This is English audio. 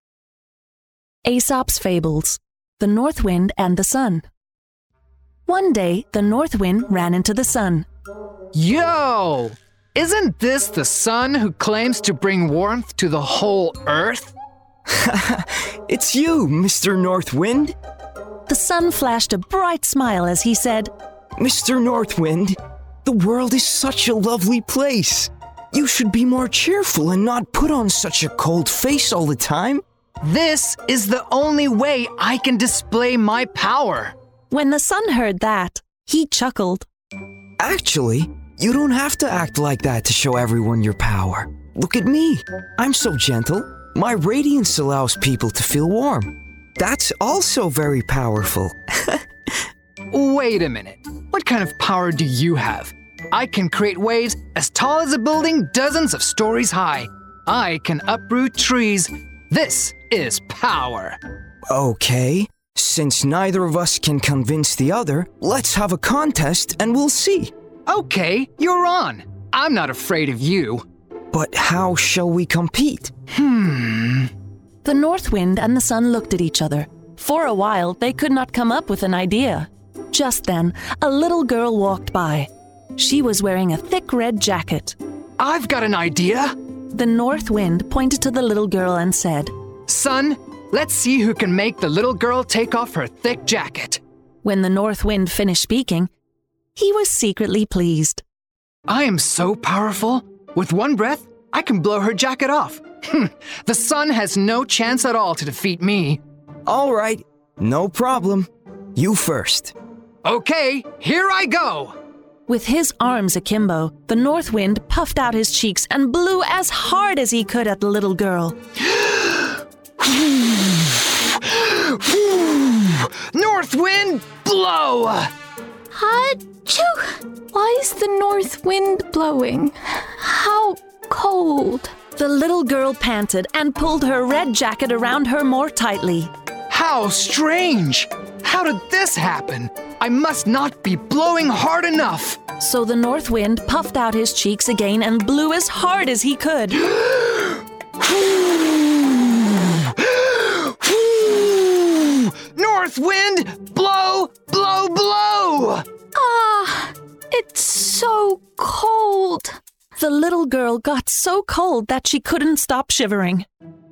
Aesop's Fables The North Wind and the Sun. One day, the North Wind ran into the Sun. Yo! Isn't this the sun who claims to bring warmth to the whole earth? It's you, Mr. North Wind. The Sun flashed a bright smile as he said, Mr. North Wind, the world is such a lovely place. You should be more cheerful and not put on such a cold face all the time. This is the only way I can display my power. When the Sun heard that, he chuckled. Actually, you don't have to act like that to show everyone your power. Look at me. I'm so gentle. My radiance allows people to feel warm. That's also very powerful. Wait a minute. What kind of power do you have? I can create waves as tall as a building, dozens of stories high. I can uproot trees. This is power. Okay, since neither of us can convince the other, let's have a contest and we'll see. Okay, you're on. I'm not afraid of you. But how shall we compete? The North Wind and the Sun looked at each other. For a while, they could not come up with an idea. Just then, a little girl walked by. She was wearing a thick red jacket. I've got an idea. The North Wind pointed to the little girl and said, Son, let's see who can make the little girl take off her thick jacket. When the North Wind finished speaking, he was secretly pleased. I am so powerful. With one breath, I can blow her jacket off. Hmm, the sun has no chance at all to defeat me. All right, no problem. You first. Okay, here I go. With his arms akimbo, the North Wind puffed out his cheeks and blew as hard as he could at the little girl. North wind, blow! Hachoo! Uh, Why is the north wind blowing? How cold. The little girl panted and pulled her red jacket around her more tightly. How strange! How did this happen? I must not be blowing hard enough. So the North Wind puffed out his cheeks again and blew as hard as he could. Whew! North wind, blow, blow, blow! Ah, it's so cold. The little girl got so cold that she couldn't stop shivering.